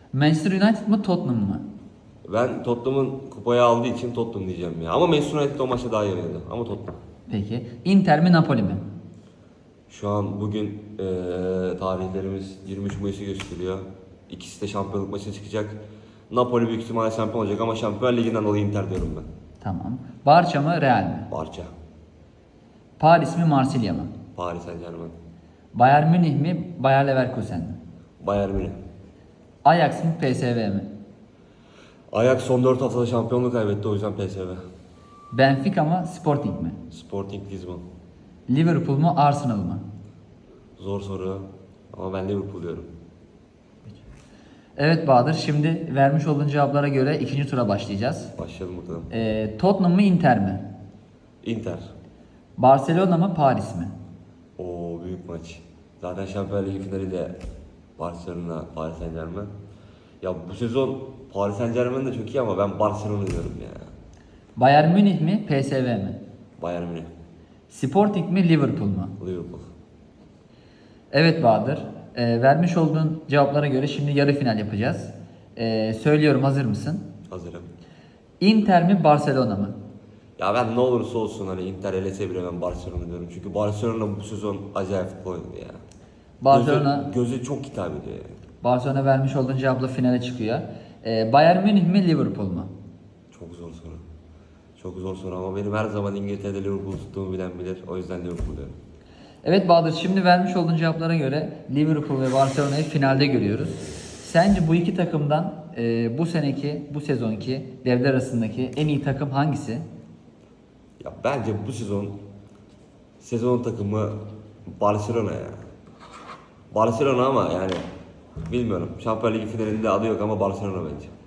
Manchester United mı Tottenham mı? Ben Tottenham'ın kupayı aldığı için Tottenham diyeceğim ya. Ama Manchester United o maçta daha iyi oynadı. Ama Tottenham. Peki. Inter mi Napoli mi? Şu an bugün eee, tarihlerimiz 23 Mayıs'ı gösteriyor. İkisi de şampiyonluk maçına çıkacak. Napoli büyük ihtimalle şampiyon olacak ama Şampiyon Ligi'nden dolayı Inter diyorum ben. Tamam. Barça mı Real mi? Barça. Paris mi Marsilya mı? Paris Saint Germain. Bayern Münih mi Bayer Leverkusen mi? Bayern Münih. Ajax mı PSV mi? Ajax son 4 haftada şampiyonluk kaybetti o yüzden PSV. Benfica mı Sporting mi? Sporting Lisbon. Liverpool mu Arsenal mı? Zor soru ama ben Liverpool diyorum. Evet Bahadır, şimdi vermiş olduğun cevaplara göre ikinci tura başlayacağız. Başlayalım bakalım. Ee, Tottenham mı Inter mi? Inter. Barcelona mı Paris mi? O büyük maç. Zaten Şampiyonlar Ligi finali de Barcelona, Paris Saint Germain. Ya bu sezon Paris Saint Germain de çok iyi ama ben Barcelona diyorum ya. Bayern Münih mi PSV mi? Bayern Münih, Sporting mi Liverpool mu? Liverpool. Evet Bahadır, ee, vermiş olduğun cevaplara göre şimdi yarı final yapacağız. Ee, söylüyorum hazır mısın? Hazırım. Inter mi Barcelona mı? Ya ben ne olursa olsun hani Inter elese bile ben Barcelona diyorum. Çünkü Barcelona bu sezon acayip futbol oynadı ya. Barcelona Göze, göze çok hitap ediyor yani. Barcelona vermiş olduğun cevapla finale çıkıyor. Ee, Bayern Münih mi Liverpool mu? Çok zor soru. Çok zor soru ama benim her zaman İngiltere'de Liverpool tuttuğumu bilen bilir. O yüzden Liverpool diyorum. Evet Bahadır şimdi vermiş olduğun cevaplara göre Liverpool ve Barcelona'yı finalde görüyoruz. Sence bu iki takımdan e, bu seneki, bu sezonki devler arasındaki en iyi takım hangisi? Ya bence bu sezon sezon takımı Barcelona ya. Barcelona ama yani bilmiyorum. Şampiyonlar Ligi finalinde adı yok ama Barcelona bence.